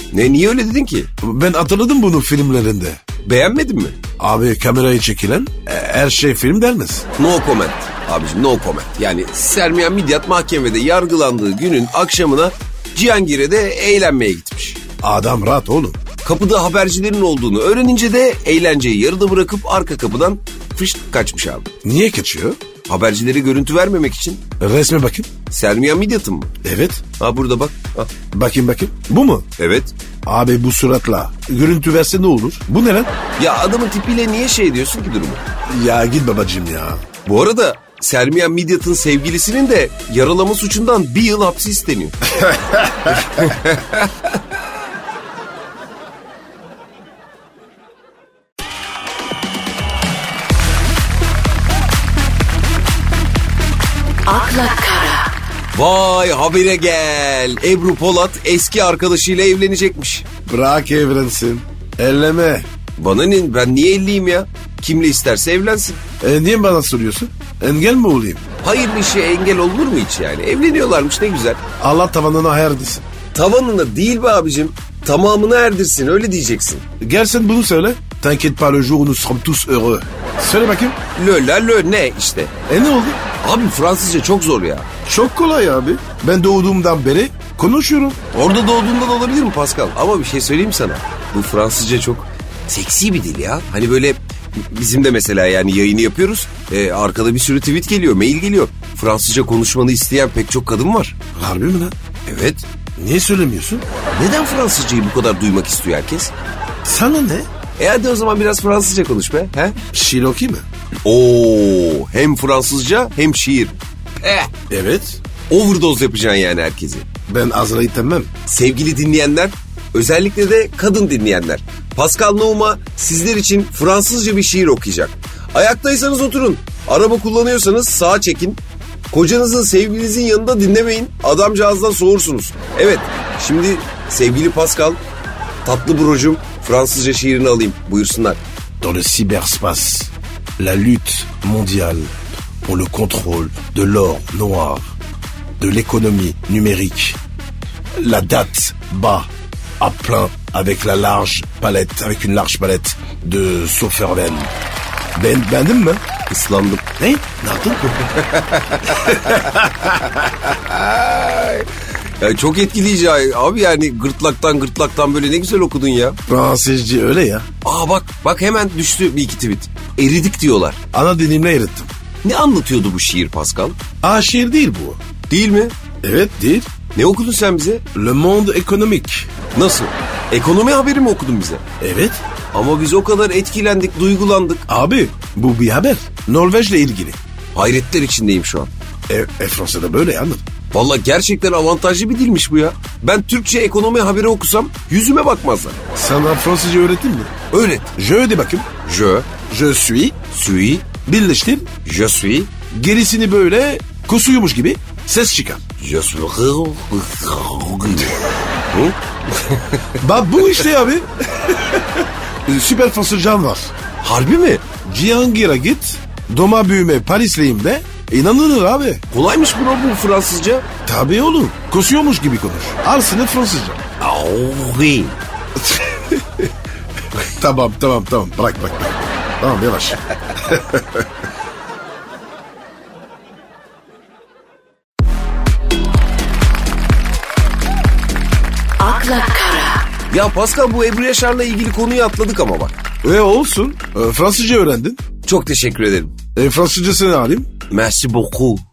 Ne, niye öyle dedin ki? Ben hatırladım bunu filmlerinde. Beğenmedin mi? Abi kamerayı çekilen e, her şey film deriz. No comment. Abicim no comment. Yani Sermiyan Midyat mahkemede yargılandığı günün akşamına Cihangir'e de eğlenmeye gitmiş. Adam rahat oğlum. Kapıda habercilerin olduğunu öğrenince de eğlenceyi yarıda bırakıp arka kapıdan fışt kaçmış abi. Niye kaçıyor? Habercilere görüntü vermemek için. Resme bakayım. Selmiye Midyat'ın mı? Evet. Ha burada bak. Ha, Bakayım bakayım. Bu mu? evet. Abi bu suratla. Görüntü verse ne olur? Bu ne lan? Ya adamın tipiyle niye şey diyorsun ki durumu? Ya git babacığım ya. Bu arada Sermiyen Midyat'ın sevgilisinin de yaralama suçundan bir yıl hapsi isteniyor. akla kara, Vay habire gel. Ebru Polat eski arkadaşıyla evlenecekmiş. Bırak evrensin. Elleme. Bana ne ben niye elliyim ya? Kimle isterse evlensin. E, niye bana soruyorsun? Engel mi olayım? Hayırlı işe engel olur mu hiç yani? Evleniyorlarmış ne güzel. Allah tavanına hayır desin. Tavanına değil be abicim. Tamamını erdirsin öyle diyeceksin. Gel sen bunu söyle. T'inquiète pas le jour où nous serons tous heureux. Söyle bakayım. Lö la lö ne işte. E ne oldu? Abi Fransızca çok zor ya. Çok kolay abi. Ben doğduğumdan beri konuşuyorum. Orada doğduğunda da olabilir mi Pascal? Ama bir şey söyleyeyim sana. Bu Fransızca çok seksi bir dil ya. Hani böyle bizim de mesela yani yayını yapıyoruz. Ee, arkada bir sürü tweet geliyor, mail geliyor. Fransızca konuşmanı isteyen pek çok kadın var. Harbi mi lan? Evet. Niye söylemiyorsun? Neden Fransızcayı bu kadar duymak istiyor herkes? Sana ne? E hadi o zaman biraz Fransızca konuş be. He? Şiir okuyayım mı? Oo, hem Fransızca hem şiir. Eh, Evet. overdose yapacaksın yani herkesi. Ben Azra'yı tanımam. sevgili dinleyenler, özellikle de kadın dinleyenler. Pascal Nouma sizler için Fransızca bir şiir okuyacak. Ayaktaysanız oturun, araba kullanıyorsanız sağa çekin. Kocanızın sevgilinizin yanında dinlemeyin, adamcağızdan soğursunuz. Evet, şimdi sevgili Pascal, tatlı brocum Fransızca şiirini alayım, buyursunlar. Dans le cyberspace, la lutte mondiale pour le contrôle de l'or noir, de l'économie numérique. La date bat à plein avec la large palette, avec une large palette de Soferven. Ben, Eh, bendim mi? Islandım. Ne? Ne yaptın? Ya çok etkileyici abi yani gırtlaktan gırtlaktan böyle ne güzel okudun ya. Fransızca öyle ya. Aa bak, bak hemen düştü bir iki tweet. Eridik diyorlar. Ana dilimle erittim. Ne anlatıyordu bu şiir Pascal? Aa şiir değil bu. Değil mi? Evet değil. Ne okudun sen bize? Eh Le monde économique. Eh Nasıl? Ekonomi haberi mi okudun bize? Evet. Ama biz o kadar etkilendik, duygulandık. Abi bu bir Ah, ben, haber. Norveç'le ilgili. Hayretler içindeyim şu an. E, e, Fransa'da böyle yalnız. Valla gerçekten avantajlı bir dilmiş bu ya. Ben Türkçe ekonomi haberi okusam yüzüme bakmazlar. Sana Fransızca öğreteyim mi? Öğret. Je de bakayım. Je Je suis. suis, Birleştir. je suis, Gerisini böyle kusuyormuş gibi ses çıkar. je suis. Hı? Bak bu işte abi. Süper Fransızcan var. Harbi mi? Cihangir'e git. Doma büyüme Parisliyim de. İnanılır abi. Kolaymış bro bu Fransızca. Tabii oğlum. Kusuyormuş gibi konuş. Al sınıf Fransızca. Ah, oui. Tamam tamam tamam. Bırak bırak bırak. Tamam yavaş. akla kara, Ya Pascal bu Ebru Yaşar'la ilgili konuyu atladık ama bak. Ve olsun. E, Fransızca öğrendin. Çok teşekkür ederim. E, Fransızcasını alayım. Merci beaucoup.